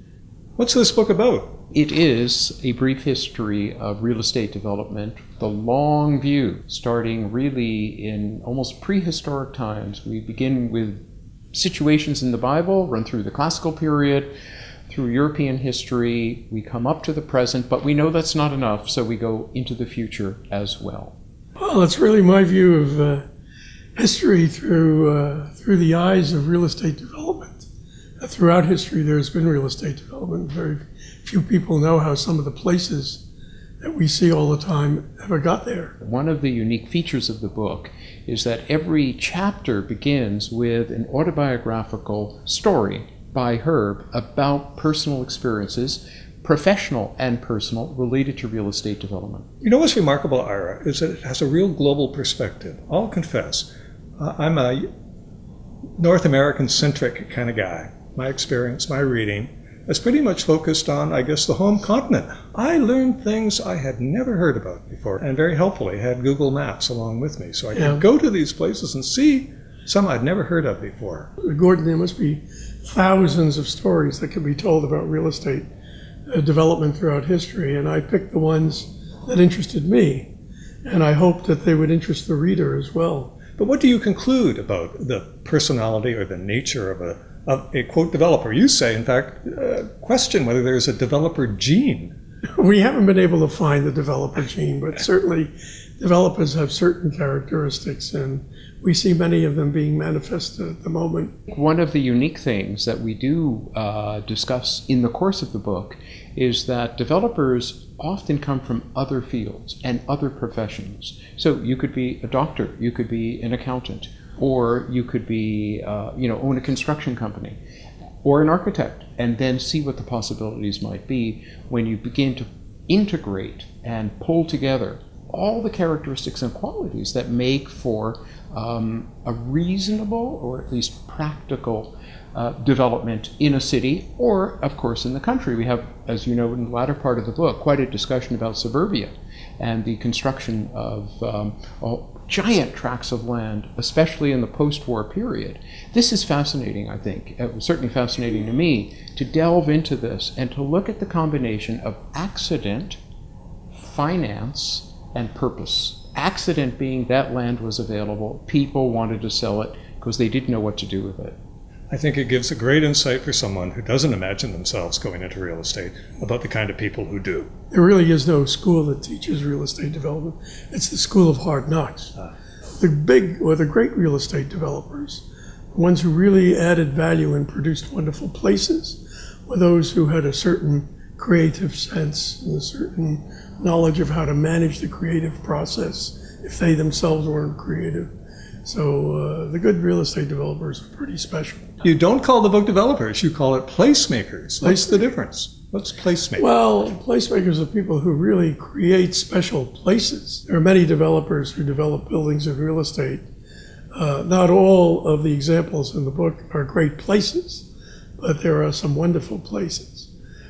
What's this book about? It is a brief history of real estate development, the long view, starting really in almost prehistoric times. We begin with situations in the Bible, run through the classical period, through European history, we come up to the present, but we know that's not enough, so we go into the future as well. Well, it's really my view of uh, history through uh, through the eyes of real estate development. Uh, throughout history, there's been real estate development. Very few people know how some of the places that we see all the time ever got there. One of the unique features of the book is that every chapter begins with an autobiographical story by Herb about personal experiences, professional and personal, related to real estate development. You know what's remarkable, Ira, is that it has a real global perspective. I'll confess, I'm a North American centric kind of guy. My experience, my reading, is pretty much focused on, I guess, the home continent. I learned things I had never heard about before, and very helpfully had Google Maps along with me, so I Yeah. could go to these places and see some I'd never heard of before. Gordon, there must be thousands of stories that could be told about real estate uh, development throughout history, and I picked the ones that interested me, and I hope that they would interest the reader as well. But what do you conclude about the personality or the nature of a, of a quote developer? You say, in fact, uh, question whether there's a developer gene. We haven't been able to find the developer gene, but certainly developers have certain characteristics, and we see many of them being manifested at the moment. One of the unique things that we do uh, discuss in the course of the book is that developers often come from other fields and other professions. So you could be a doctor, you could be an accountant, or you could be, uh, you know, own a construction company, or an architect, and then see what the possibilities might be when you begin to integrate and pull together all the characteristics and qualities that make for um, a reasonable or at least practical uh, development in a city or, of course, in the country. We have, as you know, in the latter part of the book, quite a discussion about suburbia and the construction of um, giant tracts of land, especially in the post war period. This is fascinating, I think. It was certainly fascinating to me to delve into this and to look at the combination of accident finance and purpose. Accident being that land was available, people wanted to sell it because they didn't know what to do with it. I think it gives a great insight for someone who doesn't imagine themselves going into real estate about the kind of people who do. There really is no school that teaches real estate development. It's the school of hard knocks. Ah. The big or the great real estate developers, the ones who really added value and produced wonderful places, were those who had a certain creative sense and a certain knowledge of how to manage the creative process if they themselves weren't creative. So uh, the good real estate developers are pretty special. You don't call the book developers, you call it placemakers. What's the difference? What's placemaker? Well, placemakers are people who really create special places. There are many developers who develop buildings and real estate. Uh, not all of the examples in the book are great places, but there are some wonderful places.